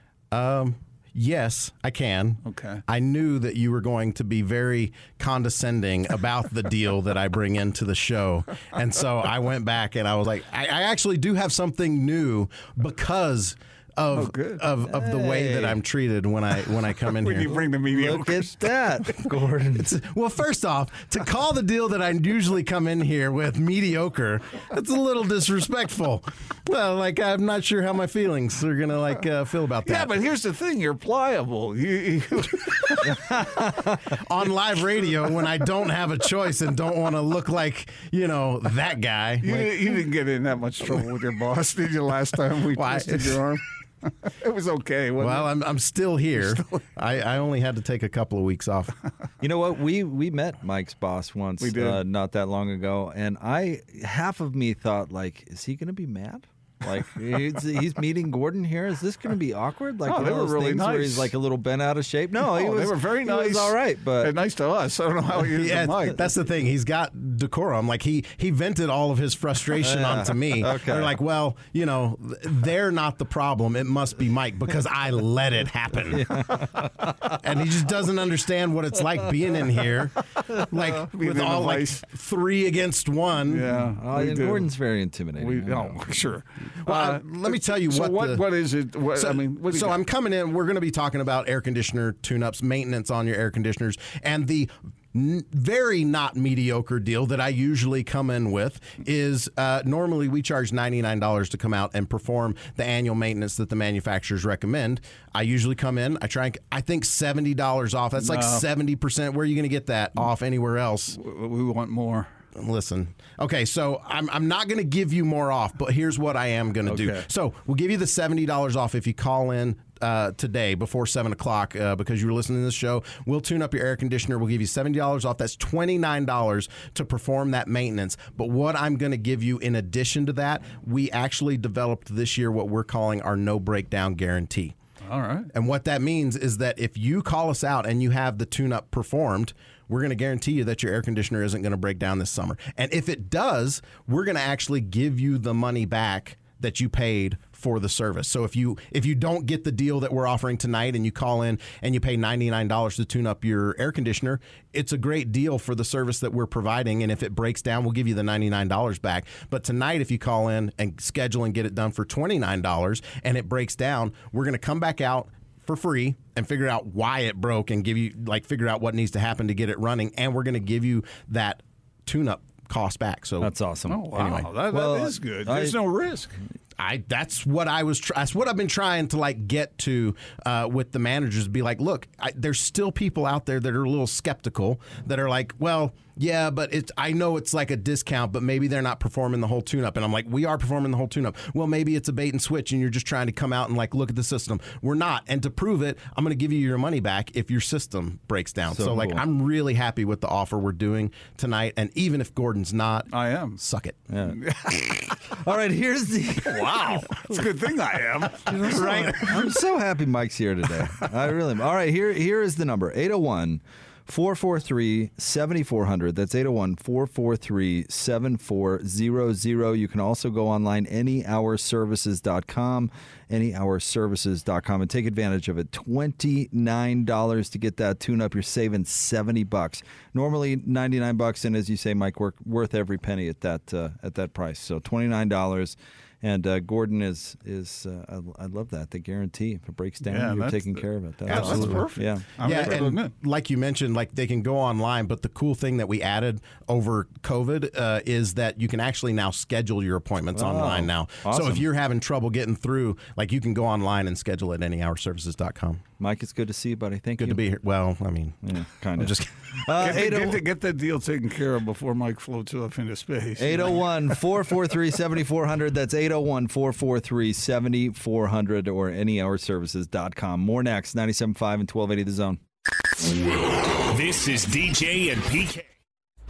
Um, yes, I can. Okay. I knew that you were going to be very condescending about the deal that I bring into the show. And so I went back and I was like, I, I actually do have something new because of Oh, good. of, of the way that I'm treated when I when I come in When here. you bring the Look mediocre, at that, Gordon. Well, first off, to call the deal that I usually come in here with mediocre, that's a little disrespectful. Well, like I'm not sure how my feelings are gonna like uh, feel about that. yeah, but here's the thing: you're pliable. You, you, on live radio when I don't have a choice and don't want to look like you know that guy. you, Like, you didn't get in that much trouble with your boss, did you? Last time we Why? twisted your arm, it was okay. Wasn't well, it? I'm I'm still here. I, I only had to take a couple of weeks off. You know what? We we met Mike's boss once, We did. Uh, not that long ago, and I half of me thought like, is he going to be mad? Like he's, he's meeting Gordon here. Is this going to be awkward? Like No, one they were those really things where he's like a little bent out of shape. No, he Oh, was. they were very he nice. was all right, but And nice to us. I don't know how he is Yeah, to Mike. that's the thing. He's got decorum. Like he he vented all of his frustration Yeah. onto me. Okay. They're like, well, you know, they're not the problem. It must be Mike because I let it happen. and he just doesn't understand what it's like being in here, like Being with all like three against one. yeah. Oh, and do. Gordon's very intimidating. We I know. sure. Well, Uh, let me tell you so what. what the- what is it? What, So, I mean what so? I'm coming in. We're going to be talking about air conditioner tune-ups, maintenance on your air conditioners, and the n- very not mediocre deal that I usually come in with is uh, normally we charge $99 to come out and perform the annual maintenance that the manufacturers recommend. I usually come in. I try. And, I think $70 off. That's like 70%. Where are you going to get that off anywhere else? we want more. Listen. Okay, so I'm, I'm not going to give you more off, but here's what I am going to do. So we'll give you the $70 off if you call in uh, today before 7 o'clock uh, because you were listening to this show. We'll tune up your air conditioner. We'll give you $70 off. That's $29 to perform that maintenance. But what I'm going to give you in addition to that, we actually developed this year what we're calling our no breakdown guarantee. All right. And what that means is that if you call us out and you have the tune up performed, we're going to guarantee you that your air conditioner isn't going to break down this summer. And if it does, we're going to actually give you the money back that you paid for the service. So if you if you don't get the deal that we're offering tonight and you call in and you pay $99 to tune up your air conditioner, it's a great deal for the service that we're providing and if it breaks down, we'll give you the $99 back. But tonight if you call in and schedule and get it done for $29 and it breaks down, we're going to come back out for free and figure out why it broke and give you like figure out what needs to happen to get it running and we're going to give you that tune up cost back. So That's awesome. Oh wow, Anyway. that, Well, that is good. I- There's no risk. I that's what I was tr- that's what I've been trying to like get to uh, with the managers be like look I, there's still people out there that are a little skeptical that are like well yeah but it's I know it's like a discount but maybe they're not performing the whole tune up and I'm like we are performing the whole tune up well maybe it's a bait and switch and you're just trying to come out and like look at the system. We're not. And to prove it I'm going to give you your money back if your system breaks down. So, So like cool. I'm really happy with the offer we're doing tonight. And even if Gordon's not I am. suck it. All right, here's the. Wow, it's a good thing I am. right. I'm so happy Mike's here today. I really am. All right, here here is the number 801 443 7400. That's 801 443 7400. You can also go online, anyhourservices.com, anyhourservices.com, and take advantage of it. $29 to get that tune up. You're saving 70 bucks. Normally 99 bucks, and as you say, Mike, work, worth every penny at that uh, at that price. So $29. And uh, Gordon is is uh, I, I love that the guarantee if it breaks down Yeah, you're that's- taking care of it. That's, that's awesome. perfect. Yeah, I'm yeah, and like you mentioned, like they can go online, but the cool thing that we added over COVID uh, is that you can actually now schedule your appointments online now. So if you're having trouble getting through, like you can go online and schedule at anyhourservices.com. Mike, it's good to see you, buddy. Thank Good you. Good to be here. Well, I mean, Yeah, kind of. just uh, Get, the, get, the, get that deal taken care of before Mike floats off into space. 801 443 7400. That's 801 443 7400 or anyhourservices.com. More next, 97.5 and 1280 The Zone. This is DJ and PK.